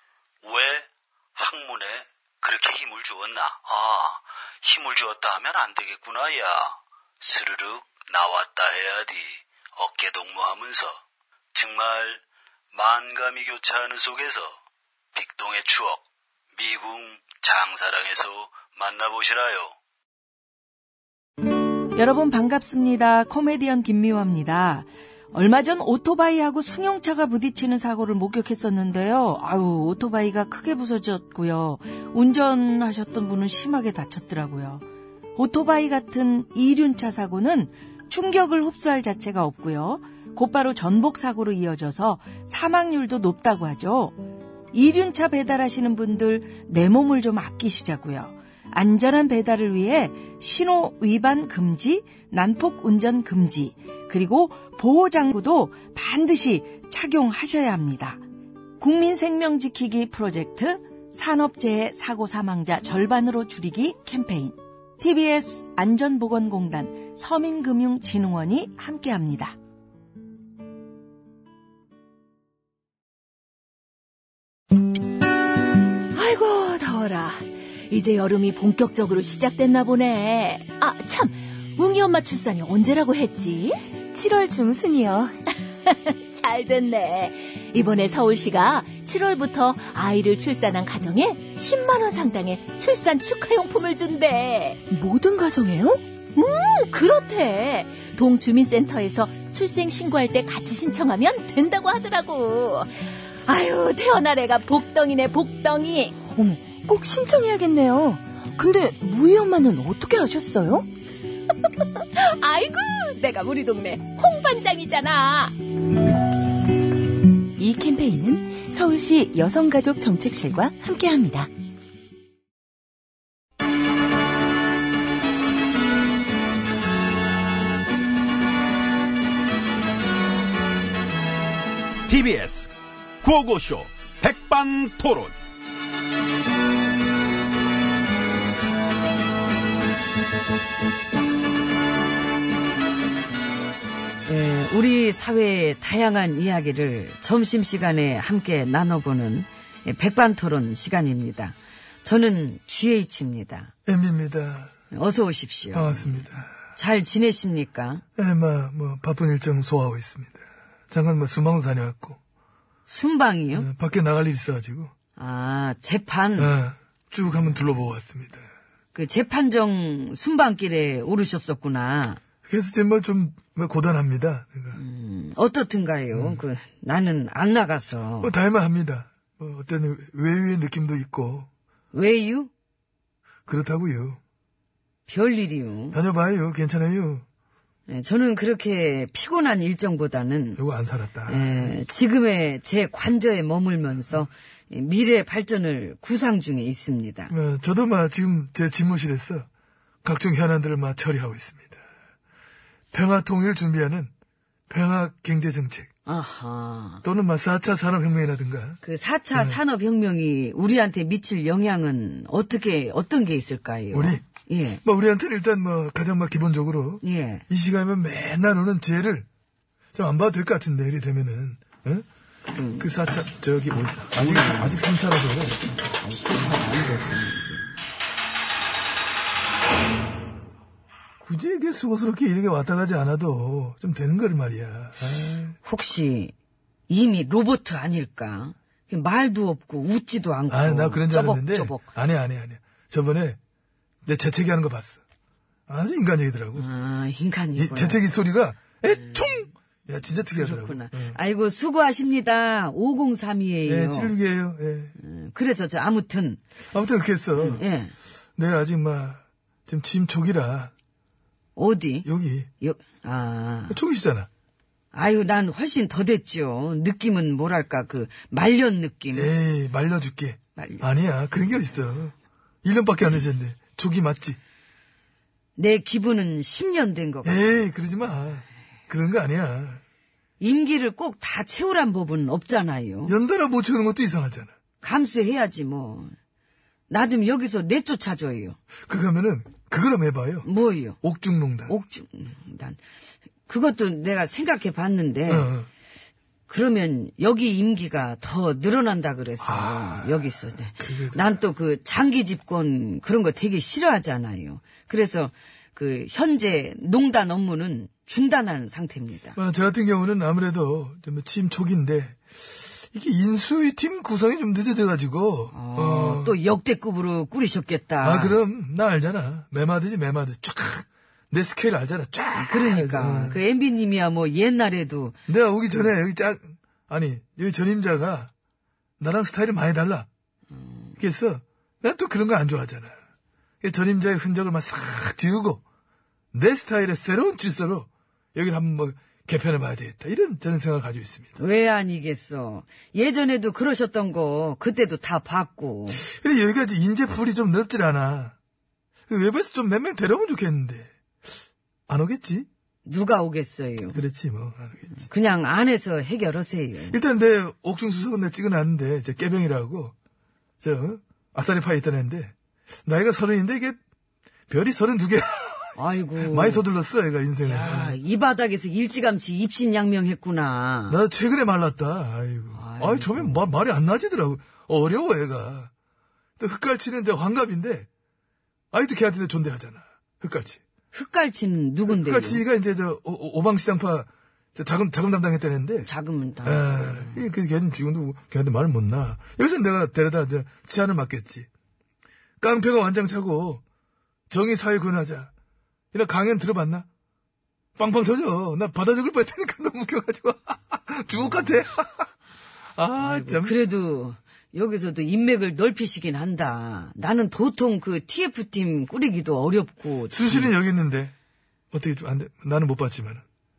왜 학문에 그렇게 힘을 주었나? 아, 힘을 주었다 하면 안 되겠구나, 야. 스르륵 나왔다 해야지. 어깨 동무하면서. 정말 만감이 교차하는 속에서 빅동의 추억, 미궁 장사랑에서 만나보시라요. 여러분 반갑습니다. 코미디언 김미화입니다. 얼마 전 오토바이하고 승용차가 부딪히는 사고를 목격했었는데요. 아유, 오토바이가 크게 부서졌고요. 운전하셨던 분은 심하게 다쳤더라고요. 오토바이 같은 이륜차 사고는 충격을 흡수할 자체가 없고요. 곧바로 전복 사고로 이어져서 사망률도 높다고 하죠. 이륜차 배달하시는 분들 내 몸을 좀 아끼시자고요. 안전한 배달을 위해 신호 위반 금지, 난폭 운전 금지, 그리고 보호 장구도 반드시 착용하셔야 합니다. 국민 생명 지키기 프로젝트 산업재해 사고 사망자 절반으로 줄이기 캠페인 TBS 안전보건공단 서민금융진흥원이 함께합니다. 아이고 더워라. 이제 여름이 본격적으로 시작됐나 보네. 아 참, 웅이 엄마 출산이 언제라고 했지? 7월 중순이요. 잘 됐네. 이번에 서울시가 7월부터 아이를 출산한 가정에 10만 원 상당의 출산 축하용품을 준대. 모든 가정에요? 음, 그렇대. 동주민센터에서 출생 신고할 때 같이 신청하면 된다고 하더라고. 아유 태어날 애가 복덩이네 복덩이. 어머, 꼭 신청해야겠네요. 근데 무희 엄마는 어떻게 아셨어요? 아이고 내가 우리 동네 홍 반장이잖아. 이 캠페인은 서울시 여성가족 정책실과 함께합니다. TBS 구호고쇼 백반토론. 예, 우리 사회의 다양한 이야기를 점심시간에 함께 나눠보는 예, 백반토론 시간입니다. 저는 GH입니다. 엠비입니다. 어서 오십시오. 반갑습니다. 잘 지내십니까? 에마 뭐 바쁜 일정 소화하고 있습니다. 잠깐 뭐 수망도 다녀왔고 순방이요? 어, 밖에 나갈 일 있어가지고 아, 재판. 어, 쭉 한번 둘러보고 왔습니다. 그 재판정 순방길에 오르셨었구나. 그래서 지금 뭐좀 뭐 고단합니다. 그러니까. 음, 어떻든가요? 그, 나는 안 나가서. 뭐 다해만 합니다. 뭐 어떤 외유의 느낌도 있고 왜요? 그렇다고요. 별일이요. 다녀봐요. 괜찮아요. 예, 저는 그렇게 피곤한 일정보다는 요거 안 살았다. 예, 지금의 제 관저에 머물면서 이 미래 발전을 구상 중에 있습니다. 어, 저도 막 지금 제 집무실에서 각종 현안들을 막 처리하고 있습니다. 평화 통일 준비하는 평화 경제 정책 아하. 또는 막 4차 산업혁명이라든가 그 4차 산업혁명이 우리한테 미칠 영향은 어떻게, 어떤 게 있을까요? 우리? 예, 뭐 우리한테는 일단 뭐 가장 막 기본적으로 예. 이 시간이면 맨날 오는 죄를 좀 안 봐도 될 것 같은데 이리 되면은 어? 그 4차 저기 뭐 아직 아직 3차라서 굳이 이게 수고스럽게 이렇게 왔다 가지 않아도 좀 되는 걸 말이야 아, 혹시 이미 로봇 아닐까? 말도 없고 웃지도 않고. 아니, 나 그런 줄 알았는데 쪼벅쪼벅. 아니 아니 아니 저번에 내 재채기 하는 거 봤어 아주 인간적이더라고 아, 이 인간이구나. 네. 재채기 소리가 에총 야 진짜 특이하더라고 그렇구나. 응. 아이고 수고하십니다. 5032예요. 예, 76이에요. 예. 그래서 저 아무튼 아무튼 그렇게 했어. 예. 내가 아직 막, 지금 짐 초기라, 어디? 여기. 요, 아. 초기시잖아. 아유 난 훨씬 더 됐죠. 느낌은 뭐랄까 그 말년 느낌. 에이, 말려줄게. 네. 말려. 아니야, 그런 게 어딨어. 1년밖에 안 되셨는데, 초기 맞지? 내 기분은 10년 된 것 같아. 에이, 그러지 마. 그런 거 아니야. 임기를 꼭 다 채우란 법은 없잖아요. 뭐 연달아 못 채우는 것도 이상하잖아. 감수해야지 뭐. 나 좀 여기서 내쫓아줘요. 그거면은 그걸 한번 해봐요. 네. 뭐요? 옥중농단. 옥중, 난, 그것도 내가 생각해 봤는데, 어, 어. 그러면 여기 임기가 더 늘어난다 그래서, 여기서. 네. 난 또 아, 그 장기 집권 그런 거 되게 싫어하잖아요. 그래서 그 현재 농단 업무는 중단한 상태입니다. 아, 저 같은 경우는 아무래도 좀 취임 초기인데 이게 인수위 팀 구성이 좀 늦어져가지고 어, 또 역대급으로 꾸리셨겠다. 아 그럼 나 알잖아 메마드지 메마드 쫙내 스케일 알잖아 쫙 그러니까. 어. 그 MB님이야 뭐 옛날에도 내가 오기 전에 여기 짝 아니 여기 전임자가 나랑 스타일이 많이 달라 그래서 난 또 그런 거 안 좋아하잖아 이 전임자의 흔적을 막 싹 지우고 내 스타일의 새로운 질서로 여기를 한번 뭐 개편해 봐야 되겠다 이런 저는 생각을 가지고 있습니다 왜 아니겠어. 예전에도 그러셨던 거 그때도 다 봤고. 근데 여기가 이제 인재풀이 좀 넓질 않아 그 외부에서 좀 몇 명 데려오면 좋겠는데 안 오겠지 누가 오겠어요. 그렇지 뭐 안 오겠지 그냥 안에서 해결하세요. 일단 내 옥중 수석은 내가 찍어놨는데 저 깨병이라고 저 어? 아싸리 파에 있던 애인데 나이가 서른인데 이게 별이 서른 두 개 아이고. 많이 서둘렀어 애가 인생을 야, 이 바닥에서 일찌감치 입신양명했구나. 나 최근에 말랐다 아이고 아이고. 아 처음엔 마- 말이 안 나지더라고 어려워 애가 또 흑갈치는 저 환갑인데 아이도 걔한테 존대하잖아 흑갈치 흑갈치는 누군데요? 흑갈치가 그러니까 이제 저 오- 오- 오방시장파 저 자금 자금 담당했다는데 작으면 다. 에, 그, 걔는 지금도 걔한테 말을 못 나. 여기서 내가 데려다 이제 치안을 맡겠지. 깡패가 완장 차고, 정의 사회 근하자. 이런 강연 들어봤나? 빵빵 터져. 나 받아 적을 뻔 했다니까 너무 웃겨가지고. 죽을 것 같아. 아, 참. 그래도 여기서도 인맥을 넓히시긴 한다. 나는 도통 그 TF팀 꾸리기도 어렵고 수신이 여기 있는데. 어떻게 좀 안 돼. 나는 못 봤지만.